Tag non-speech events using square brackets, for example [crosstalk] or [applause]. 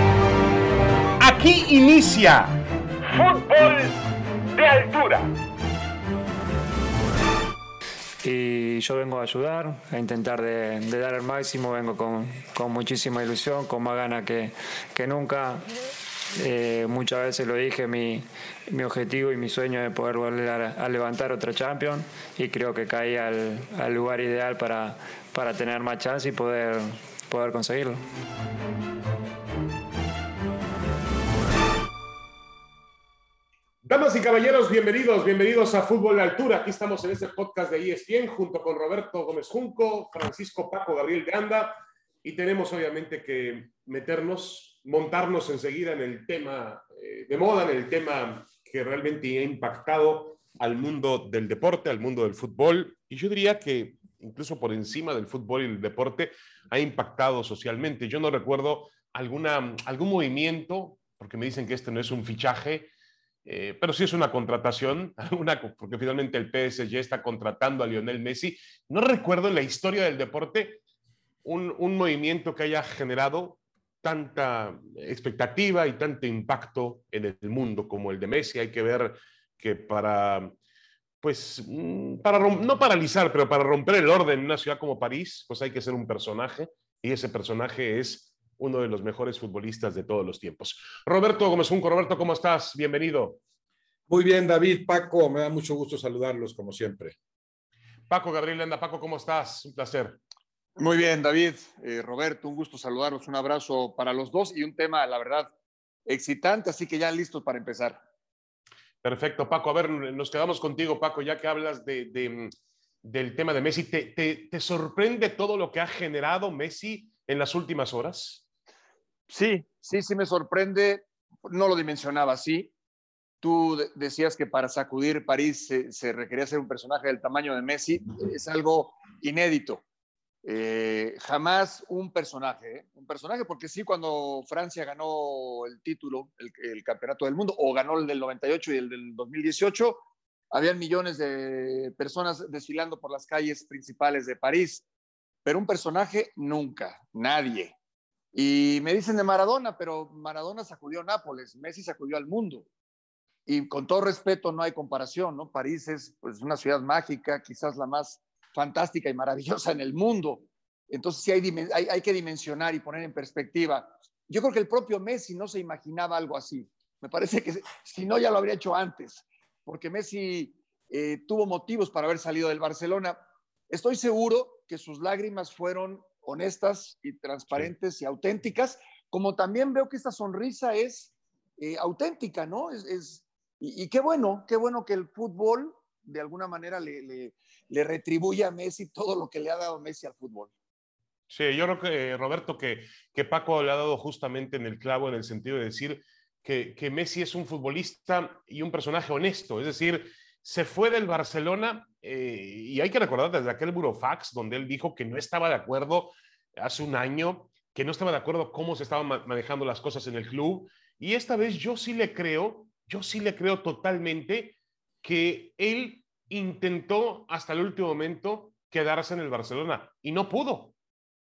Aquí inicia Fútbol de Altura. Y yo vengo a ayudar, a intentar de, dar el máximo, vengo con, muchísima ilusión, con más ganas que, que nunca. Eh, muchas veces lo dije, mi, mi, objetivo y mi sueño es poder volver a, levantar otra Champions y creo que caí al, al, lugar ideal para, para tener más chance y poder, poder conseguirlo. Damas y caballeros, bienvenidos, bienvenidos a Fútbol de Altura. Aquí estamos en este podcast de ESPN junto con Roberto Gómez Junco, Francisco Paco Gabriel de Anda y tenemos obviamente que meternos montarnos enseguida en el tema eh, de moda, en el tema que realmente ha impactado al mundo del deporte, al mundo del fútbol, y yo diría que incluso por encima del fútbol y el deporte, ha impactado socialmente. Yo no recuerdo alguna, algún movimiento, porque me dicen que este no es un fichaje, eh, pero sí es una contratación, [laughs] alguna, porque finalmente el PSG está contratando a Lionel Messi. No recuerdo en la historia del deporte un, un movimiento que haya generado tanta expectativa y tanto impacto en el mundo como el de Messi. Hay que ver que para, pues, mm, para no paralizar, pero para romper el orden en una ciudad como París, pues hay que ser un personaje y ese personaje es uno de los mejores futbolistas de todos los tiempos. Roberto Gómez Junco, Roberto, ¿cómo estás? Bienvenido. Muy bien, David, Paco, me da mucho gusto saludarlos como siempre. Paco Gabriel Landa, Paco, ¿cómo estás? Un placer. Muy bien, David, eh, Roberto, un gusto saludaros, un abrazo para los dos y un tema, la verdad, excitante, así que ya listos para empezar. Perfecto, Paco. A ver, nos quedamos contigo, Paco, ya que hablas de, del tema de Messi. ¿Te, te, sorprende todo lo que ha generado Messi en las últimas horas? Sí, sí, sí me sorprende. No lo dimensionaba así. Tú decías que para sacudir París se, se requería ser un personaje del tamaño de Messi. Es algo inédito eh, jamás un personaje, ¿eh? un personaje, porque sí, cuando Francia ganó el título, el, campeonato del mundo, o ganó el del 98 y el del 2018, habían millones de personas desfilando por las calles principales de París, pero un personaje nunca, nadie. Y me dicen de Maradona, pero Maradona sacudió Nápoles, Messi sacudió al mundo. Y con todo respeto, no hay comparación, ¿no? París es pues, una ciudad mágica, quizás la más fantástica y maravillosa en el mundo. Entonces sí hay, hay, que dimensionar y poner en perspectiva. Yo creo que el propio Messi no se imaginaba algo así. Me parece que si no ya lo habría hecho antes, porque Messi eh, tuvo motivos para haber salido del Barcelona. Estoy seguro que sus lágrimas fueron honestas y transparentes y auténticas, como también veo que esta sonrisa es eh, auténtica, ¿no? Es, y, qué bueno, qué bueno que el fútbol de alguna manera le, le retribuye a Messi todo lo que le ha dado Messi al fútbol. Sí, yo creo que, Roberto, que, que Paco le ha dado justamente en el clavo en el sentido de decir que, que Messi es un futbolista y un personaje honesto, es decir, se fue del Barcelona eh, y hay que recordar desde aquel burofax donde él dijo que no estaba de acuerdo hace un año, que no estaba de acuerdo cómo se estaban manejando las cosas en el club. Y esta vez yo sí le creo, yo sí le creo totalmente que él intentó hasta el último momento quedarse en el Barcelona y no pudo.